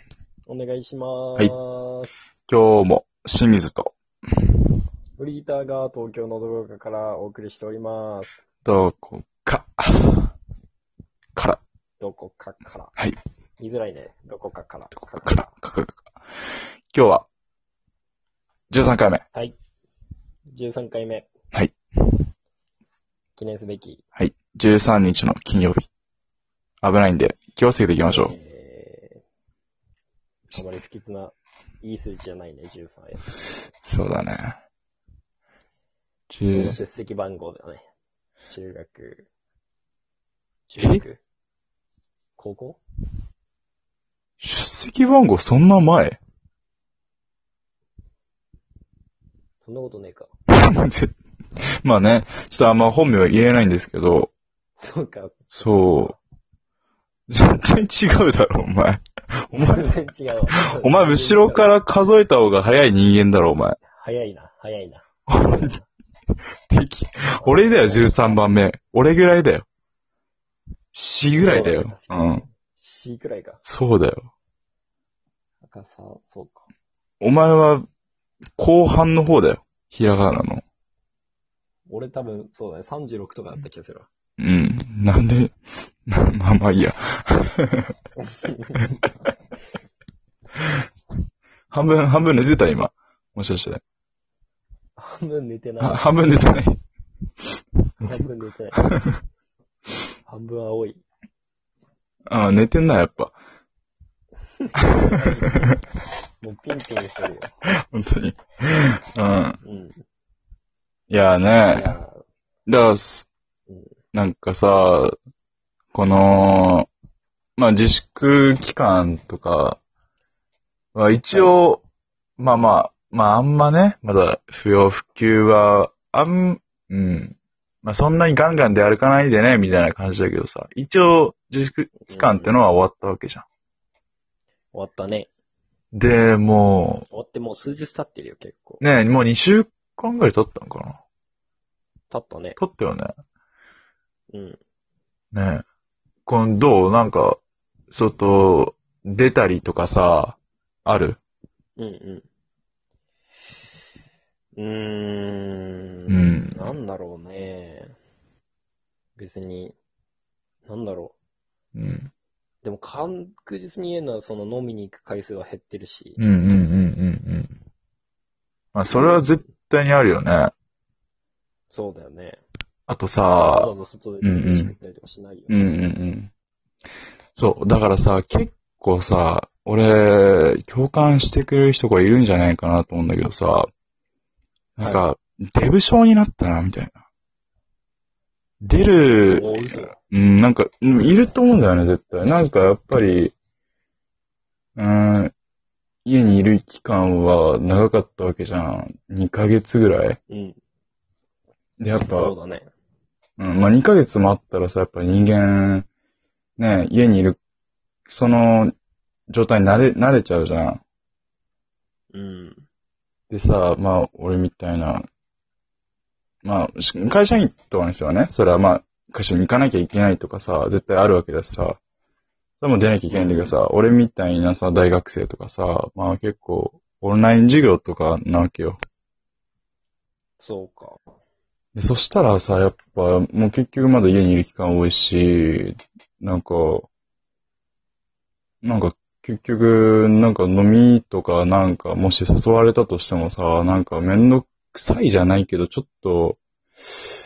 お願いしまはーいす。今日も清水とフリーターが東京のどこかからお送りしております。どこかから、どこかから。はい。言いづらいね。どこかから。どこかから、かかかか。今日は13回目。 13回目。はい。記念すべき。はい。13日の金曜日。危ないんで気をつけていきましょう。えー、あまり不吉な、いい数字じゃないね、13や。そうだね。この10出席番号だね。中学、中学、高校出席番号そんな前そんなことねえか。ぜまあね、ちょっとあんま本名は言えないんですけど、そうか。そう。絶対違うだろ、お前。お前、全然違うわ。 お前、後ろから数えた方が早い人間だろ、お前。早いな、早いな。敵。俺だよ、13番目。俺ぐらいだよ。4ぐらいだよ。そううだねん。 C くらいか。そうだよ。赤さ、そうか。お前は、後半の方だよ。ひらがなの。俺多分、そうだね、36とかだった気がす るわ。うん。なんで、 まあまあいいや。半分、半分寝てた、今。もしかして。半分寝てあない。半分寝てない。半分寝 てない。半分青い。あ寝てんな、やっぱ。もうピンピンしてるよ。本当に。うん。うん。いいやーね。やだからすうん、なんかさ、この、まあ、自粛期間とかは一応、まあまあ、まああんまね、まだ不要不急は、あん、うん。まあそんなにガンガンで歩かないでね、みたいな感じだけどさ、一応自粛期間ってのは終わったわけじゃ終わったね。ん。で、も終わってもう数日経ってるよ、結構う、。ね、もう2週間ぐらい経ったのかな経ったね。経ったよね。うん。ねえ。この、どうなんか、外、出たりとかさ、あるうんうん。うーん。うんなんだろうね。別に、なんだろうん。う。でも確実に言えるのは、その飲みに行く回数は減ってるし。うんうんうんうんうん。まあ、それは絶対にあるよね。そうだよね。あとわざさわ、ざ外でうんうん飯食ったりとかしないよ。うんうんうん。そう、だからさ、結構さ、俺、共感してくれる人がいるんじゃないかなと思うんだけどさ、なんか、デブ症になったな、みたいな。出る、お嘘うん、なんか、うんいると思うんだよね、絶対。なんか、やっぱり、うーん、家にいる期間は長かったわけじゃん。2ヶ月ぐらい。うん。で、やっぱ、そううだね。ん、まあ2ヶ月もあったらさ、やっぱ人間、ね、家にいる、その、状態に慣れ、慣れちゃうじゃん。うん。でさ、まあ、俺みたいな、まあ、し会社員とかの人はね、それはまあ、会社に行かなきゃいけないとかさ、絶対あるわけだしさ、それも出なきゃいけないんだけどさ、俺みたいなさ、大学生とかさ、まあ結構、オンライン授業とかなわけよ。そうか。で、そしたらさ、やっぱ、もう結局まだ家にいる期間多いし、なんか、なんか結局、なんか飲みとかなんか、もし誘われたとしてもさ、なんかめんどくさいじゃないけど、ちょっと、